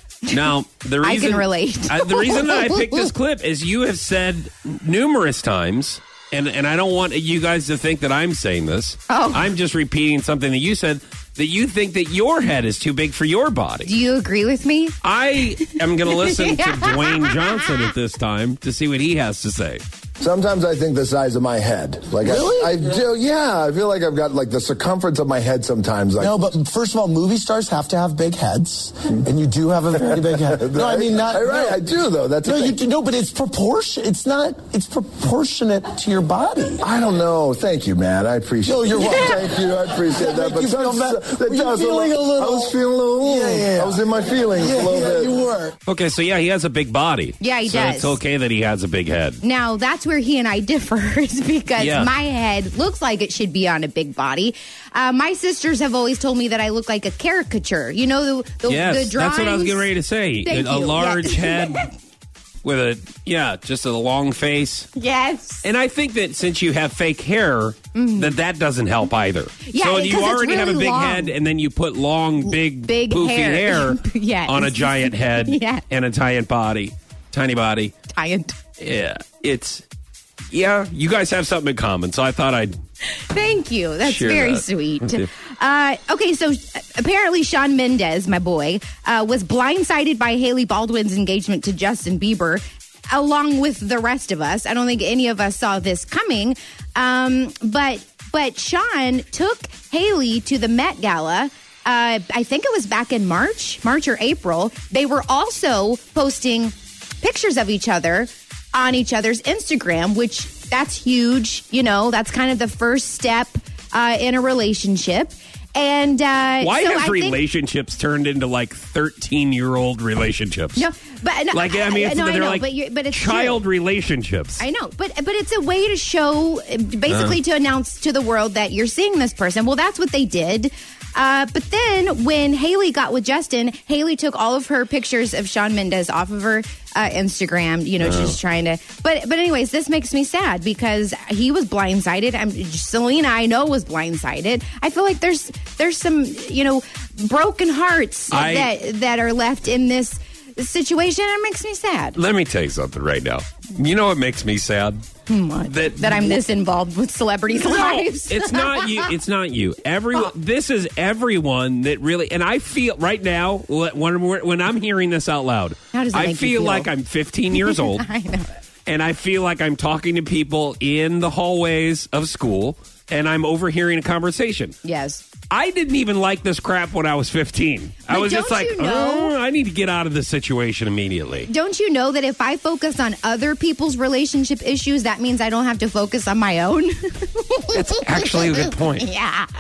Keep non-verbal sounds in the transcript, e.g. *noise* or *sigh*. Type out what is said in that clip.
Now, the *laughs* I reason can relate. I- the reason that I picked *laughs* this clip is you have said numerous times, and, and I don't want you guys to think that I'm saying this. Oh. I'm just repeating something that you said that you think that your head is too big for your body. Do you agree with me? I am going to *laughs* listen to Dwayne Johnson at this time to see what he has to say. Sometimes I think the size of my head. Like I, I do. Yeah, I feel like I've got like the circumference of my head sometimes. Like Hmm. No, but first of all, movie stars have to have big heads, and you do have a very big head. No, I mean *laughs* not. Right, right, no. I do, though. That's the no, you thing. do. No, but it's proportion. It's not. It's proportionate to your body. I don't know. Thank you, man. I appreciate. No, you're it. welcome. Thank you. I appreciate that. That But make you feel some- bad? that Were you does feeling a little- I was feeling a little. Yeah, yeah. I was in my feelings Yeah, a little yeah, bit. you were. Okay, so yeah, he has a big body. Yeah, he so does. It's okay that he has a big head. Now that's where he and I *laughs* differ is because Yeah. my head looks like it should be on a big body. Uh, my sisters have always told me that I look like a caricature. You know the the, yes, the drawings. that's what I was getting ready to say. Thank a you. *laughs* large Yeah. head with a yeah, just a long face. *laughs* Yes. And I think that since you have fake hair, that that doesn't help either. Mm-hmm. Yeah, so because you it's already have a really big long. head, and then you put long, big, big poofy hair, hair. *laughs* Yes. on a *laughs* giant head Yes. and a giant body, tiny body. Giant. Yeah, it's yeah. You guys have something in common, so I thought I'd Thank you. That's Sure very that. sweet. Okay. Uh, okay, so uh, apparently Sean Mendez, my boy, uh, was blindsided by Haley Baldwin's engagement to Justin Bieber, along with the rest of us. I don't think any of us saw this coming, um, but but Sean took Haley to the Met Gala. Uh, I think it was back in March, March or April. They were also posting pictures of each other on each other's Instagram, which that's huge. You know, that's kind of the first step uh, in a relationship. And uh, Why so have I think- relationships turned into like thirteen-year-old relationships? No, but no, like I mean, it's, no, I they're know, like but, you're, but it's true. child relationships. I know, but but it's a way to show, basically, to announce to the world that you're seeing this person. Well, that's what they did. Uh, but then when Haley got with Justin, Haley took all of her pictures of Sean Mendez off of her uh, Instagram. You know, she's trying to. But but anyways, this makes me sad because he was blindsided. I'm Selena. I know was blindsided. I feel like there's there's some you know broken hearts I- that that are left in this situation. It makes me sad. Let me tell you something right now. You know what makes me sad? That, Hmm, *laughs* that I'm this involved with celebrities' lives. it's not you. It's not you. Oh. Everyone. This is everyone that really. And I feel right now when we're- when I'm hearing this out loud. How does that I make you feel feel? like I'm 15 years old. *laughs* I know. and I feel like I'm talking to people in the hallways of school and I'm overhearing a conversation. Yes. I didn't even like this crap when I was 15. I But was just don't like, you know- oh, I need to get out of this situation immediately. Don't you know that if I focus on other people's relationship issues, that means I don't have to focus on my own? That's actually a good point. *laughs* yeah.